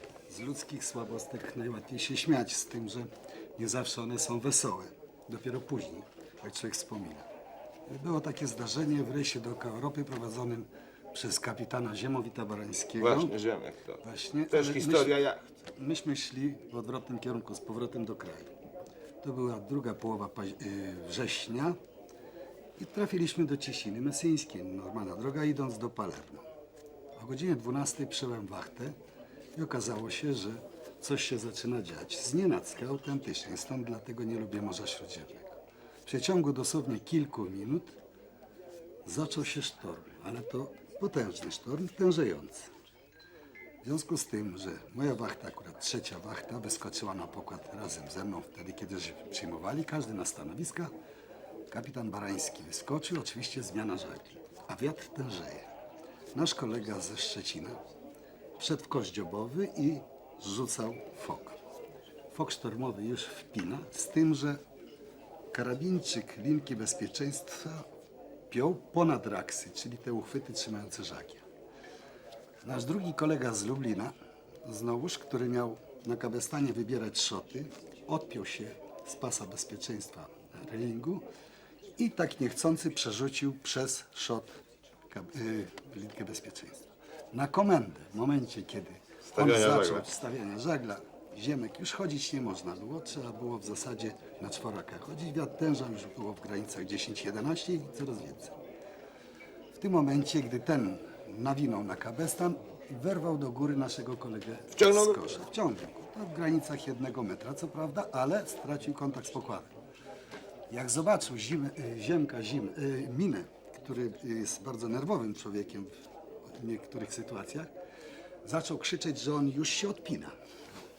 ludzkich słabostek najłatwiej się śmiać, z tym, że nie zawsze one są wesołe. Dopiero później, jak człowiek wspomina. Było takie zdarzenie w rejsie dookoła Europy prowadzonym przez kapitana Ziemowita Barańskiego. Właśnie, Ziemek to. Właśnie, Też ale historia myś- jacht. Myśmy szli w odwrotnym kierunku, z powrotem do kraju. To była druga połowa y, września i trafiliśmy do Ciesiny Messyńskiej, normalna droga, idąc do Palermo. O godzinie 12 przełem wachtę i okazało się, że coś się zaczyna dziać. Znienacka, autentycznie, stąd dlatego nie lubię Morza Śródziemnego. W przeciągu dosłownie kilku minut zaczął się sztorm, ale to potężny sztorm, tężejący. W związku z tym, że moja wachta, akurat trzecia wachta, wyskoczyła na pokład razem ze mną wtedy, kiedy przyjmowali, każdy na stanowiska. Kapitan Barański wyskoczył, oczywiście zmiana żagli, a wiatr tężeje. Nasz kolega ze Szczecina wszedł w koździobowy i rzucał fok. Fok sztormowy już wpina, z tym, że karabinczyk linki bezpieczeństwa piął ponad raksy, czyli te uchwyty trzymające żagiel. Nasz drugi kolega z Lublina, znowuż, który miał na kabestanie wybierać szoty, odpiął się z pasa bezpieczeństwa relingu i tak niechcący przerzucił przez szot y, linkę bezpieczeństwa. Na komendę, w momencie kiedy on Stawiania zaczął żagla. stawiania żagla, ziemek, już chodzić nie można było, trzeba było w zasadzie na czworaka chodzić. Wiatr tężał już było w granicach 10-11 i coraz więcej. W tym momencie, gdy ten nawinął na kabestan, werwał do góry naszego kolegę Wciągnął z do- kosza. Wciągnął go. To w granicach jednego metra, co prawda, ale stracił kontakt z pokładem. Jak zobaczył zim, y, Ziemka zim, y, minę, który jest bardzo nerwowym człowiekiem w niektórych sytuacjach, zaczął krzyczeć, że on już się odpina.